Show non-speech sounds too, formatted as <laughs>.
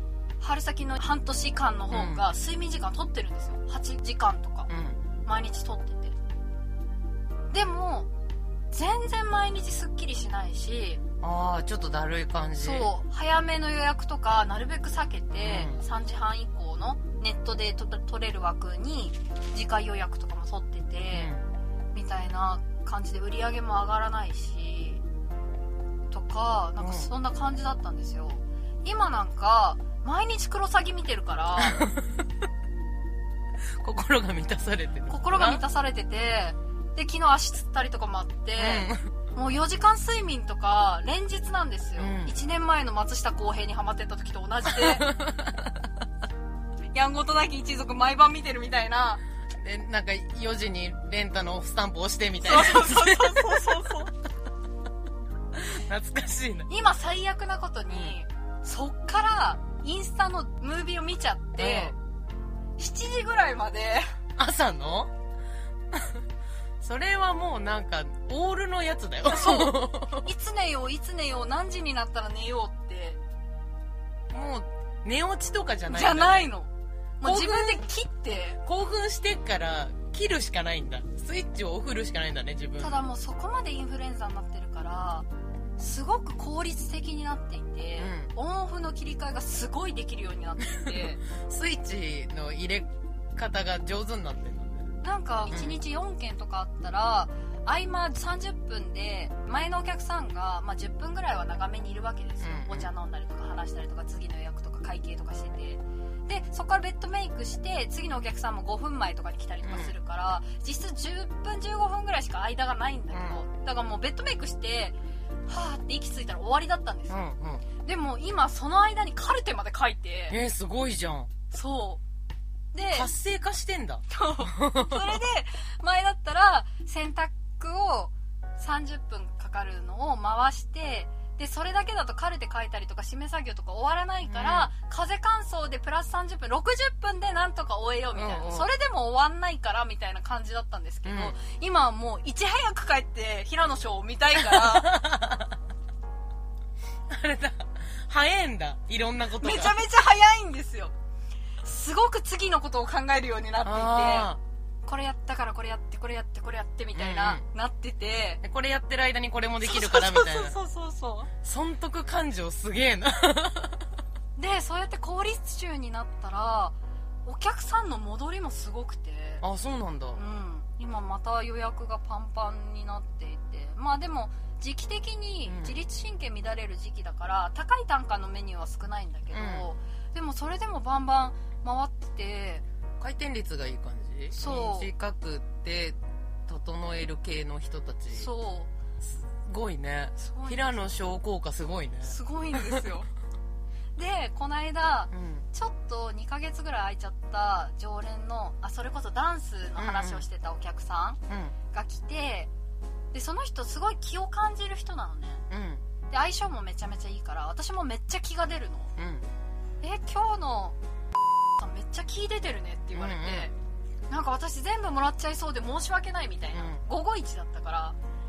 春先の半年間の方が睡眠時間取ってるんですよ8時間とかうん毎日取っててでも全然毎日すっきりしないしああちょっとだるい感じそう早めの予約とかなるべく避けて、うん3時半以降のネットでと取れる枠に次回予約とかも取ってて、うみたいな感じで売り上げも上がらないしとかなんうかんそんな感じだったんですよ、今なんか毎日クロサギ見てるか <laughs> ん、ら心が満たされてる心が満さたされててで昨日足つったりとかもあって、もう4時間睡眠とか連日なんですよ、うん1年前の松下洸平にハマってた時と同じで <laughs> やんごとなき一族毎晩見てるみたいなうん、でなんか4時にレンタのスタンプ押してみたいそうなそうそうそうそうそう <laughs> 懐かしいな今最悪なことに、そっからインスタのムービーを見ちゃって、7時ぐらい <laughs> まで朝の <laughs> それはもうなんかオールのやつだよそいつ寝よういつ寝よう何時になったら寝ようって <laughs> もう寝落ちとかじゃないじゃないいの興もう奮自分で切って興奮してっから切るしかないんだスイッチをオフるしかないんだね自分ただもうそこまでインフルエンザになってるからすごく効率的になっていて、オンオフの切り替えがすごいできるようになってい <laughs> てスイッチの入れ方が上手になってるのなんか1日4件とかあったら合間30分で前のお客さんが、まあ、10分ぐらいは長めにいるわけですよ、うんお茶飲んだりとか話したりとか次の予約とか会計とかしててでそこからベッドメイクして次のお客さんも5分前とかに来たりとかするから、実質10分15分ぐらいしか間がないんだけど、だからもうベッドメイクしてはーって息ついたら終わりだったんですよ、うんうんでも今その間にカルテまで書いてえー、すごいじゃんそうで活性化してんだそう <laughs> それで前だったら洗濯を30分かかるのを回してでそれだけだとカルテ書いたりとか締め作業とか終わらないから、風乾燥でプラス30分60分でなんとか終えようみたいな、うんうんそれでも終わんないからみたいな感じだったんですけど、うん今はもういち早く帰って平野翔を見たいから <laughs> あれだ早えんだいろんなことがめちゃめちゃ早いんですよすごく次のことを考えるようになっていてあこれやったからこれやってこれやってこれやってみたいな、うんなっててーこれやってる間にこれもできるからみたいなそうそうそうそう損得感情すげえなそうでそうやって効率中になったらお客さんの戻りもすごくて <laughs> あそうなんだうん今また予約がパンパンになっていてまあでも時期的にうん自律神経乱れる時期だから、高い単価のメニューは少ないんだけど、でもそれでもバンバン回って回転率がいい感じそう短くて整える系の人たちてすそうごいねすごい平野翔効果すごいねすごいんで <laughs> すよでこの間うんちょっと2ヶ月ぐらい空いちゃった常連のあそれこそダンスの話をしてたお客さうんが来て、でその人すごい気を感じる人なのねんうんで相性もめちゃめちゃいいから私もめっちゃ気が出るのうんえ今日のさんめっちゃ気出てるねって言われて、なんか私全部もらっちゃいそうで申し訳ないみたいな、うん午後一だったから